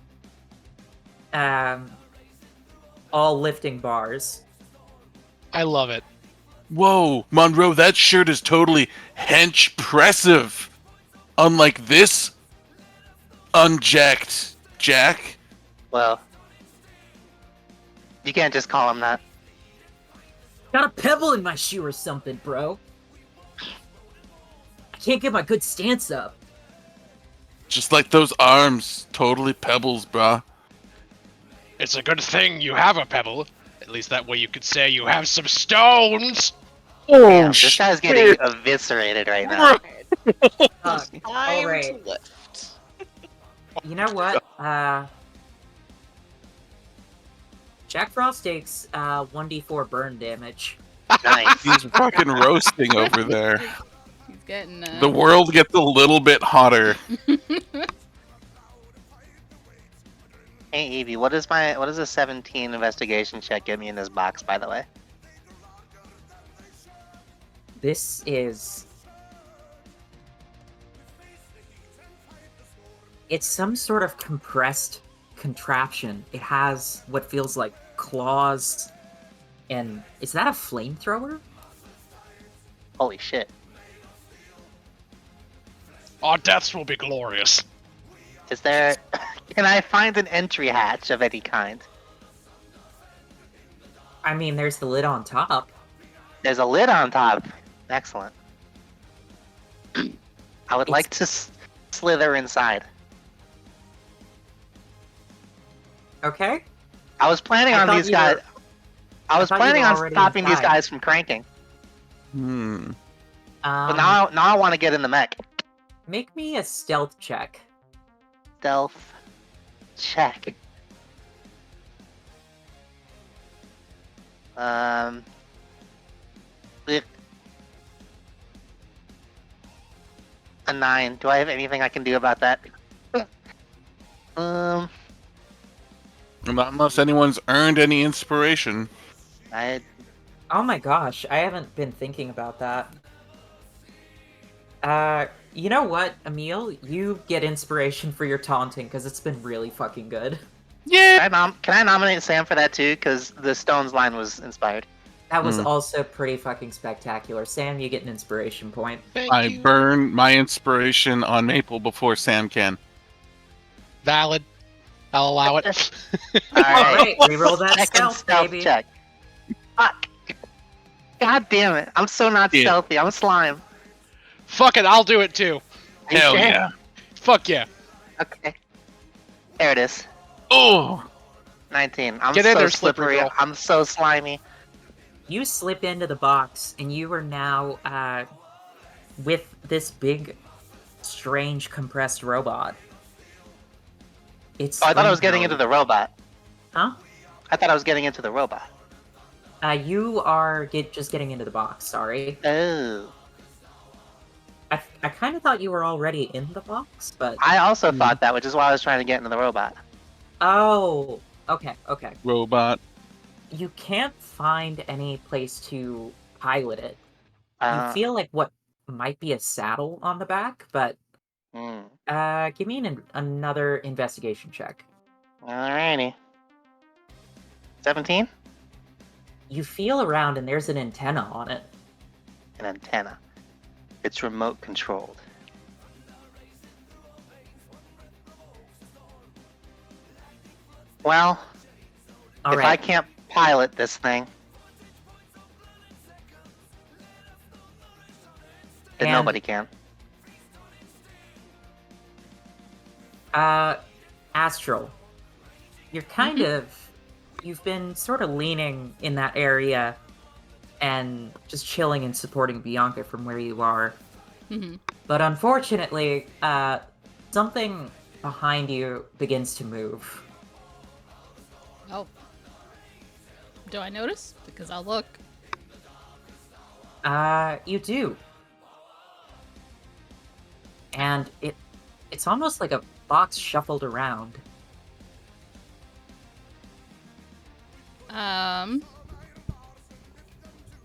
Um, all lifting bars. I love it. Whoa, Monroe, that shirt is totally hench pressive. Unlike this unjacked Jack. Well, you can't just call him that. Got a pebble in my shoe or something, bro. I can't get my good stance up. Just like those arms, totally pebbles, brah. It's a good thing you have a pebble. At least that way you could say you have some stones. Damn, this guy's getting eviscerated right now. Fuck. Time to Alright. lift. You know what? Uh, Jack Frost takes uh, 1d4 burn damage. Nice. He's fucking roasting over there. He's getting uh, The world gets a little bit hotter. Hey Evie, what is my what does a 17 investigation check get me in this box? By the way, This is. It's some sort of compressed contraption. It has what feels like claws. And is that a flamethrower? holy shit! Our deaths will be glorious. Is there? Can I find an entry hatch of any kind? I mean, there's the lid on top. There's a lid on top. Excellent. I would It's- like to s- slither inside. Okay. I was planning I on thought these you were- guys. I was thought you planning were on already stopping these inside. guys from cranking, Hmm. Um, but now now I want to get in the mech. Make me a stealth check. Stealth check. Um. eh. A nine. Do I have anything I can do about that? um, Not unless anyone's earned any inspiration. I Oh my gosh, I haven't been thinking about that. Uh, you know what, Emil? You get inspiration for your taunting because it's been really fucking good. Yeah. can I, nom- can I nominate Sam for that too? Because the Stones line was inspired. That was Mm. also pretty fucking spectacular. Sam, you get an inspiration point. Thank I you. burn my inspiration on Maple before Sam can. Valid. I'll allow it. All All Oh, right. right, reroll that Second stealth, stealth baby. check. Fuck. God damn it! I'm so not Yeah. stealthy. I'm slime. Fuck it, I'll do it too. Are you Hell sure? yeah. Fuck yeah. Okay. There it is. Oh, 19. I'm Get so in there, slippery slippery. girl. I'm so slimy. You slip into the box, and you are now uh, with this big, strange compressed robot. It's. Oh, I thought I was getting into flamethrower. the robot. Huh? I thought I was getting into the robot. Uh, you are get just getting into the box. Sorry. Oh. I, I kind of thought you were already in the box, but I Hmm. also thought that, which is why I was trying to get into the robot. oh, okay, okay. robot. You can't find any place to pilot it. Uh, you feel like what might be a saddle on the back, but mm. uh, give me an, another investigation check. Alrighty. 17? You feel around and there's an antenna on it. An antenna. It's remote controlled. Well, All if right, I can't pilot this thing, then And- nobody can. uh, Astral, you're kind Mm-hmm. of you've been sort of leaning in that area and just chilling and supporting Bianca from where you are. mhm. But unfortunately, uh, something behind you begins to move. Oh. Do I notice? Because I'll look. Uh, you do. And it it's almost like a box shuffled around. Um.